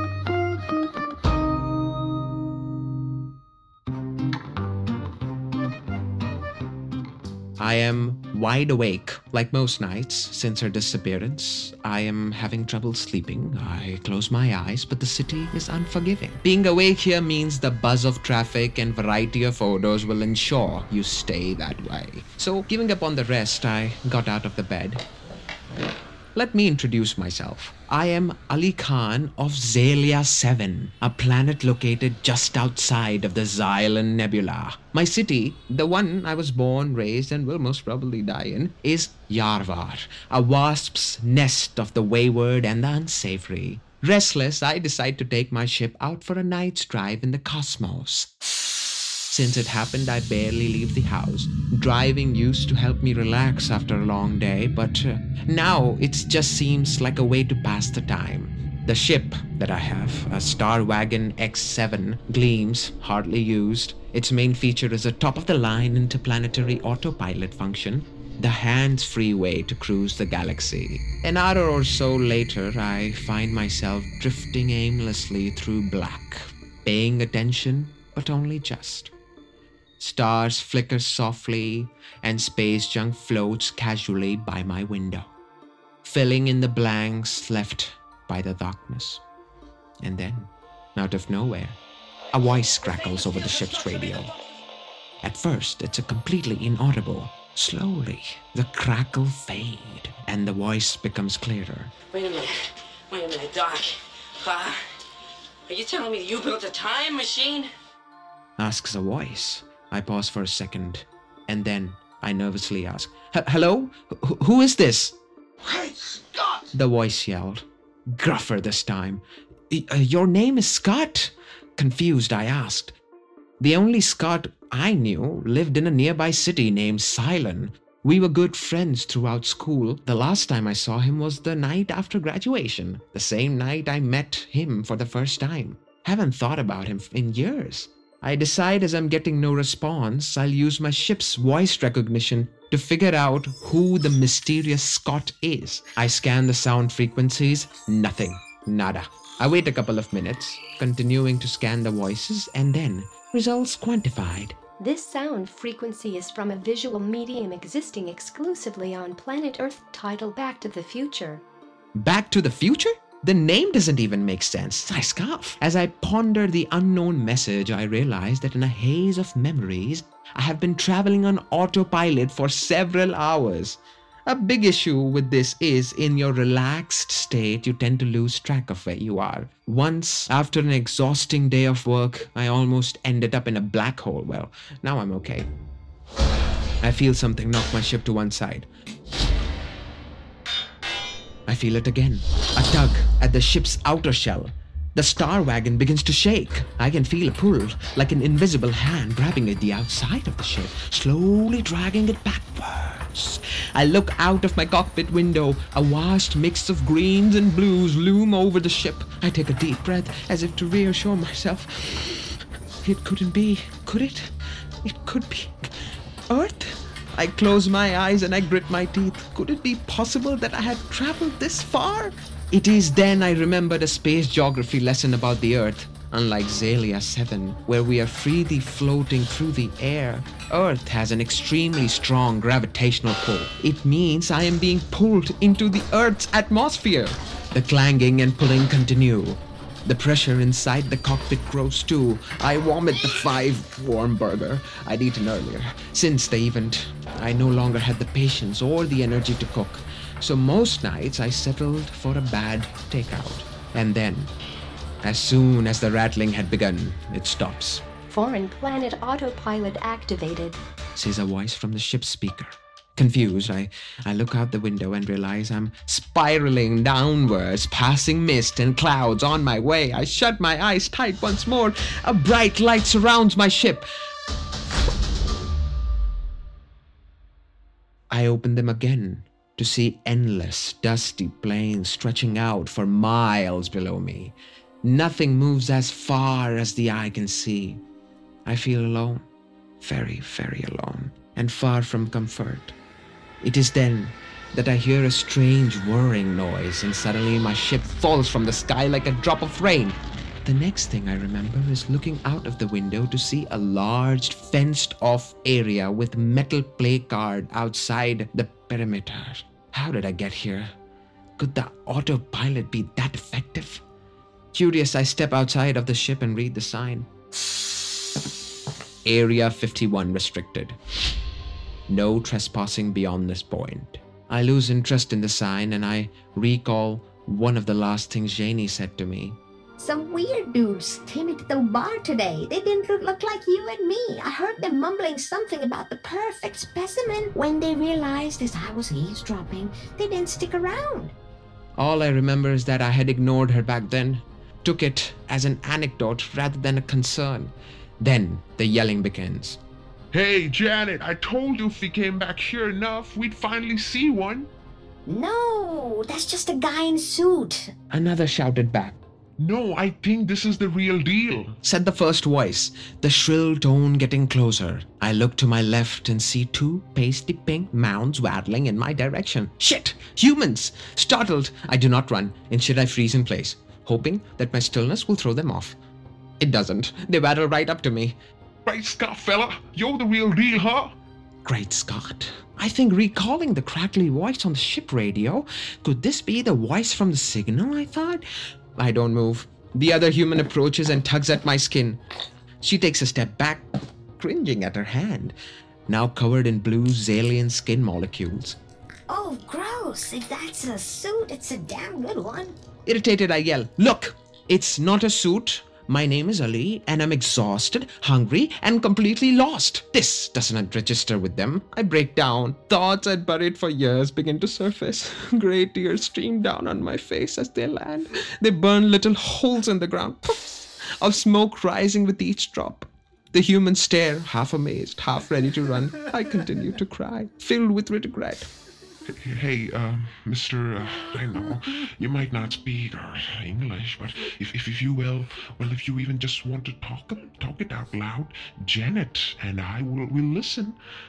I am wide awake, like most nights since her disappearance. I am having trouble sleeping. I close my eyes, but the city is unforgiving. Being awake here means the buzz of traffic and variety of odors will ensure you stay that way. So, giving up on the rest, I got out of the bed. Let me introduce myself. I am Ali Khan of Zalia 7, a planet located just outside of the Xylon Nebula. My city, the one I was born, raised, and will most probably die in, is Yarvar, a wasp's nest of the wayward and the unsavory. Restless, I decide to take my ship out for a night's drive in the cosmos. Since it happened, I barely leave the house. Driving used to help me relax after a long day, but uh, now it just seems like a way to pass the time. The ship that I have, a Star Wagon X7, gleams, hardly used. Its main feature is a top of the line interplanetary autopilot function, the hands free way to cruise the galaxy. An hour or so later, I find myself drifting aimlessly through black, paying attention, but only just. Stars flicker softly, and space junk floats casually by my window, filling in the blanks left by the darkness. And then, out of nowhere, a voice crackles over the ship's radio. At first, it's a completely inaudible. Slowly, the crackle fade, and the voice becomes clearer. Wait a minute. Wait a minute, Doc. Uh, are you telling me you built a time machine? Asks a voice. I pause for a second, and then I nervously ask, Hello? Wh- who is this? Great Scott! The voice yelled, gruffer this time. Uh, Your name is Scott? Confused, I asked. The only Scott I knew lived in a nearby city named Cylon. We were good friends throughout school. The last time I saw him was the night after graduation, the same night I met him for the first time. Haven't thought about him in years. I decide as I'm getting no response, I'll use my ship's voice recognition to figure out who the mysterious Scott is. I scan the sound frequencies, nothing, nada. I wait a couple of minutes, continuing to scan the voices, and then results quantified. This sound frequency is from a visual medium existing exclusively on planet Earth titled Back to the Future. Back to the future? The name doesn't even make sense. I scoff. As I ponder the unknown message, I realize that in a haze of memories, I have been traveling on autopilot for several hours. A big issue with this is in your relaxed state, you tend to lose track of where you are. Once, after an exhausting day of work, I almost ended up in a black hole. Well, now I'm okay. I feel something knock my ship to one side. I feel it again. Tug at the ship's outer shell. The star wagon begins to shake. I can feel a pull, like an invisible hand grabbing at the outside of the ship, slowly dragging it backwards. I look out of my cockpit window. A vast mix of greens and blues loom over the ship. I take a deep breath as if to reassure myself. It couldn't be, could it? It could be. Earth? I close my eyes and I grit my teeth. Could it be possible that I had traveled this far? It is then I remembered a space geography lesson about the Earth. Unlike Zalia 7, where we are freely floating through the air, Earth has an extremely strong gravitational pull. It means I am being pulled into the Earth's atmosphere. The clanging and pulling continue. The pressure inside the cockpit grows too. I vomit the five warm burger I'd eaten earlier. Since the event, I no longer had the patience or the energy to cook. So most nights I settled for a bad takeout. And then, as soon as the rattling had begun, it stops. Foreign planet autopilot activated. says a voice from the ship's speaker. Confused, I, I look out the window and realize I'm spiraling downwards, passing mist and clouds on my way. I shut my eyes tight once more. A bright light surrounds my ship. I open them again to see endless, dusty plains stretching out for miles below me. Nothing moves as far as the eye can see. I feel alone, very, very alone, and far from comfort. It is then that I hear a strange whirring noise, and suddenly my ship falls from the sky like a drop of rain. The next thing I remember is looking out of the window to see a large fenced off area with metal placard outside the perimeter. How did I get here? Could the autopilot be that effective? Curious, I step outside of the ship and read the sign. Area 51 restricted. No trespassing beyond this point. I lose interest in the sign and I recall one of the last things Janie said to me. Some weird dudes came into the bar today. They didn't look, look like you and me. I heard them mumbling something about the perfect specimen. When they realized as I was eavesdropping, they didn't stick around. All I remember is that I had ignored her back then, took it as an anecdote rather than a concern. Then the yelling begins. Hey, Janet, I told you if we came back here enough, we'd finally see one. No, that's just a guy in suit. Another shouted back. No, I think this is the real deal. said the first voice, the shrill tone getting closer. I look to my left and see two pasty pink mounds waddling in my direction. Shit! Humans! Startled, I do not run. Instead, I freeze in place, hoping that my stillness will throw them off. It doesn't. They waddle right up to me. Great Scott, fella? You're the real deal, huh? Great Scott. I think recalling the crackly voice on the ship radio. Could this be the voice from the signal? I thought. I don't move. The other human approaches and tugs at my skin. She takes a step back, cringing at her hand, now covered in blue Zalian skin molecules. Oh, gross. If that's a suit, it's a damn good one. Irritated, I yell, Look! It's not a suit. My name is Ali, and I'm exhausted, hungry, and completely lost. This does not register with them. I break down. Thoughts I'd buried for years begin to surface. Great tears stream down on my face as they land. They burn little holes in the ground, puffs of smoke rising with each drop. The humans stare, half amazed, half ready to run. I continue to cry, filled with regret. Hey, uh, Mr. Uh, I know you might not speak English, but if, if, if you will, well, if you even just want to talk talk it out loud, Janet and I will will listen.